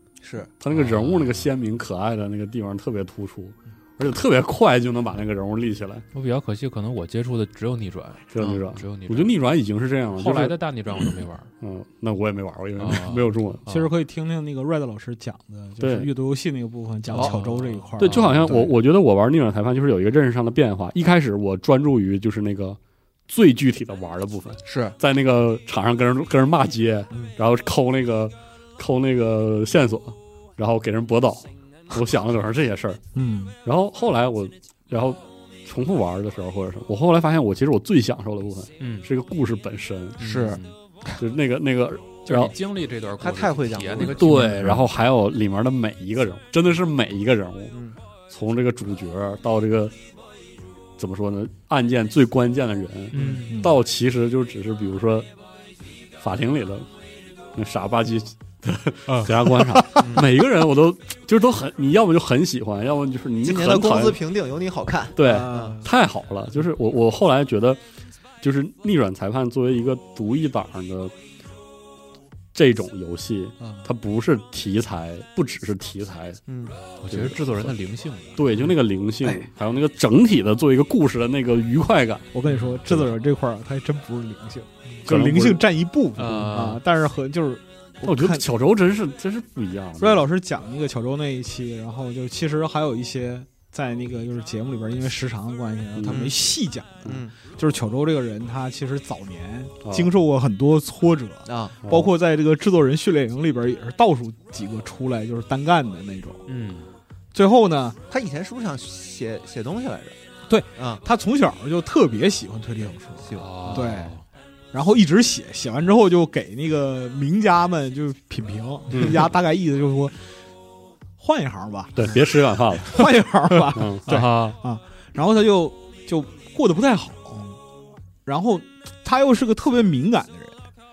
是啊他那个人物那个鲜明可爱的那个地方特别突出，而且特别快就能把那个人物立起来，我比较可惜，可能我接触的只有逆转，只有逆转。只嗯有逆我觉得转。逆转已经是这样了，后来就是的大逆转我都没玩儿。嗯，那我也没玩过，因为啊没有中文。啊其实可以听听那个 Red 老师讲的，就对是阅读游戏那个部分，讲哦巧周这一块儿。啊对，就好像我对我觉得我玩逆转裁判就是有一个认识上的变化。一开始我专注于就是那个最具体的玩的部分，是在那个场上跟人跟人骂街嗯，然后抠那个抠那个线索，然后给人驳倒。我想了多少这些事儿，嗯，然后后来我，然后重复玩的时候，或者是我后来发现，我其实我最享受的部分嗯，是一个故事本身，是嗯，就是那个那个，就是然你后经历这段故事，他太会讲体验故那事个气氛对，然后还有里面的每一个人物，真的是每一个人物，嗯从这个主角到这个怎么说呢，案件最关键的人，嗯，到其实就只是比如说法庭里的那傻吧唧嗯 检察官啥，嗯每一个人我都就是都很，你要么就很喜欢，要么就是你今年的很讨工厌资评定有你好看，对。啊太好了，就是我我后来觉得，就是逆转裁判作为一个独一档的这种游戏，嗯它不是题材，不只是题材，嗯，我觉得制作人的灵性吧，对，就那个灵性，还有那个整体的做一个故事的那个愉快感，我跟你说，制作人这块儿他还真不是灵性，嗯可就能不是灵性占一部分啊啊，但是和就是我觉得看巧轴真是真是不一样。瑞老师讲那个巧周那一期，然后就其实还有一些在那个就是节目里边，因为时长的关系，然后他没细讲。嗯就是巧周这个人，他其实早年啊经受过很多挫折，啊，啊包括在这个制作人训练营里边也是倒数几个出来就是单干的那种。嗯，最后呢，他以前是不是想写写东西来着？对啊，他从小就特别喜欢推理小说，喜欢哦对然后一直写，写完之后就给那个名家们就品评，嗯名家大概意思就是说，换一行吧，对，别吃软饭 了，换一行吧。嗯，对啊，然后他就就过得不太好，然后他又是个特别敏感的人，